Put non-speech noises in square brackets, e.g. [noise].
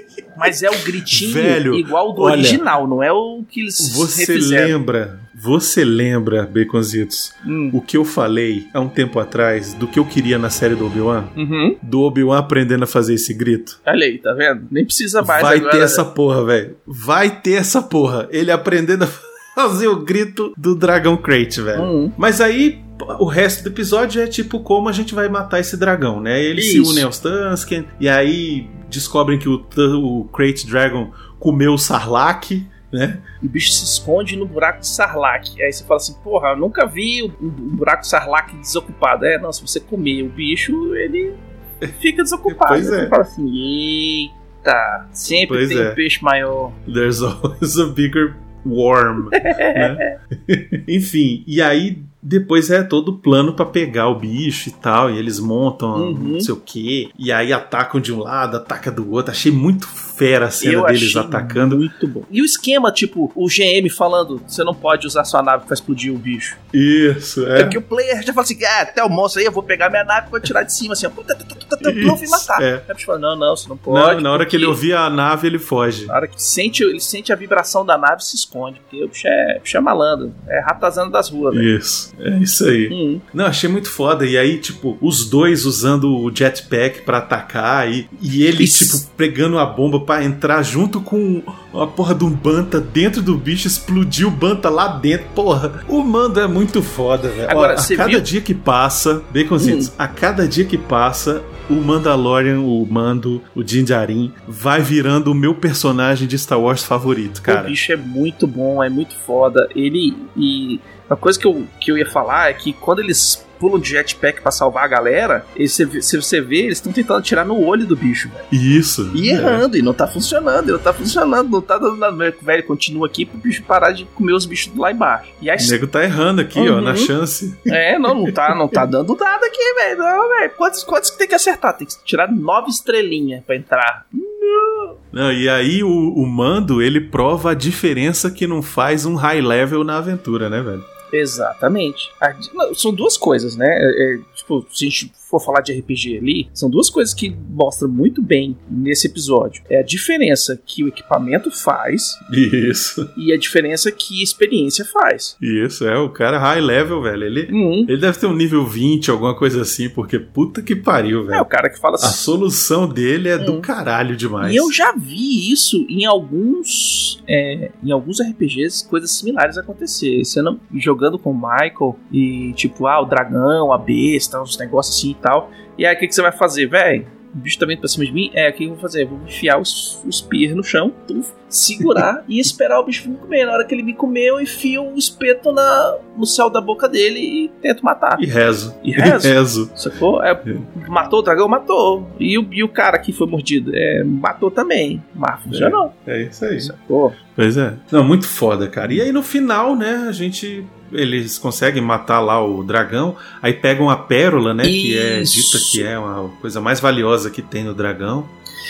Mas é o gritinho Velho, igual do olha, original, não é o que eles Você refizeram. lembra, você lembra, Baconzitos, Hum. o que eu falei há um tempo atrás do que eu queria na série do Obi-Wan? Uhum. Do Obi-Wan aprendendo a fazer esse grito? Olha aí, tá vendo? Nem precisa mais Vai agora. né? ter essa porra, velho. Vai ter essa porra. Ele aprendendo a [laughs] fazer o grito do Dragon Crate, velho. Uhum. Mas aí o resto do episódio é tipo como a gente vai matar esse dragão, né? Eles se Isso. unem aos Tusken e aí descobrem que o, Tu- o Crate Dragon comeu o Sarlacc. né? E o bicho se esconde no buraco de Sarlacc. Aí você fala assim, porra, eu nunca vi um, um buraco de Sarlacc desocupado. É, não, se você comer o bicho, ele fica desocupado. Pois Aí é. Você fala assim, eita, sempre Pois tem é. um peixe maior. There's [laughs] always a bigger worm. né? [laughs] Enfim, e aí depois é todo o plano pra pegar o bicho e tal, e eles montam Uhum. não sei o quê, e aí atacam de um lado, ataca do outro. Achei muito fera a cena Eu deles achei atacando. Muito bom. E o esquema, tipo, o GM falando, você não pode usar sua nave pra explodir o bicho. Isso, É. é. Porque o player já fala assim: ah, até o monstro aí, eu vou pegar minha nave e vou tirar de cima, assim, ó. Puta, tu, tu, tu, tu, tu, não vou Isso, matar. é. Aí o bicho fala: não, não, você não pode. Na, na hora que ele ouvir a nave, ele foge. Na hora que sente, ele sente a vibração da nave e se esconde, porque o bicho é, o bicho é malandro, é ratazana das ruas, né? Isso, é isso aí. Hum. Não, achei muito foda. E aí, tipo, os dois usando o jetpack pra atacar e, e ele, Isso. tipo, pregando a bomba pra entrar junto com a porra de um Banta dentro do bicho, explodiu o Banta lá dentro. Porra, o mando é muito foda, velho. Agora, Ó, a você cada viu- Hum. dia que passa, Baconzitos, a cada dia que passa, o Mandalorian, o Mando, o Jinjarin, vai virando o meu personagem de Star Wars favorito, O cara. bicho é muito bom, é muito foda. Ele. E uma coisa que eu, que eu ia falar é que quando eles pulam de jetpack pra salvar a galera, eles- se você- se você vê, eles estão tentando atirar no olho do bicho, velho. Isso. E é. errando, e não tá funcionando, e não tá funcionando, não tá dando nada. Velho, continua aqui pro bicho parar de comer os bichos lá embaixo. E a O nego tá errando aqui, ó, Uhum. na chance. É, não, não tá, não tá dando nada aqui, velho. Não, velho. Quantos, quantos que tem que acertar? Tem que tirar nove estrelinhas pra entrar. Não, e aí o, o mando, ele prova a diferença que não faz um high level na aventura, né, velho? Exatamente. A- não, são duas coisas, né? É, é, tipo, se a gente for falar de RPG ali, são duas coisas que mostram muito bem nesse episódio. É a diferença que o equipamento faz Isso. e a diferença que a experiência faz. Isso, é, o cara high level, velho. Ele, Hum. ele deve ter um nível 20, alguma coisa assim, porque puta que pariu, É o velho. cara que fala A assim. solução dele é Hum. do caralho demais. E eu já vi isso em alguns é, em alguns RPGs, coisas similares acontecer. Você não, jogando com o Michael e tipo, ah, o dragão, a besta, uns negócios assim e tal. E aí o que, que você vai fazer, velho? O bicho também pra cima de mim? É, o que eu vou fazer? Eu Vou enfiar os, os pier no chão, tuf, segurar [laughs] e esperar o bicho me comer. Na hora que ele me comer, eu enfio o espeto na, no céu da boca dele e tento [laughs] matar. E rezo. E [laughs] rezo. rezo. Sacou? É, matou o dragão? Matou. E o, e o cara que foi mordido? É, matou também. Mas funcionou. É isso aí. Sacou? Pois é. Não, muito foda, cara. E aí no final, né, a gente. Eles conseguem matar lá o dragão, aí pegam a pérola, né? Que é Isso. dita que é uma coisa mais valiosa que tem no dragão.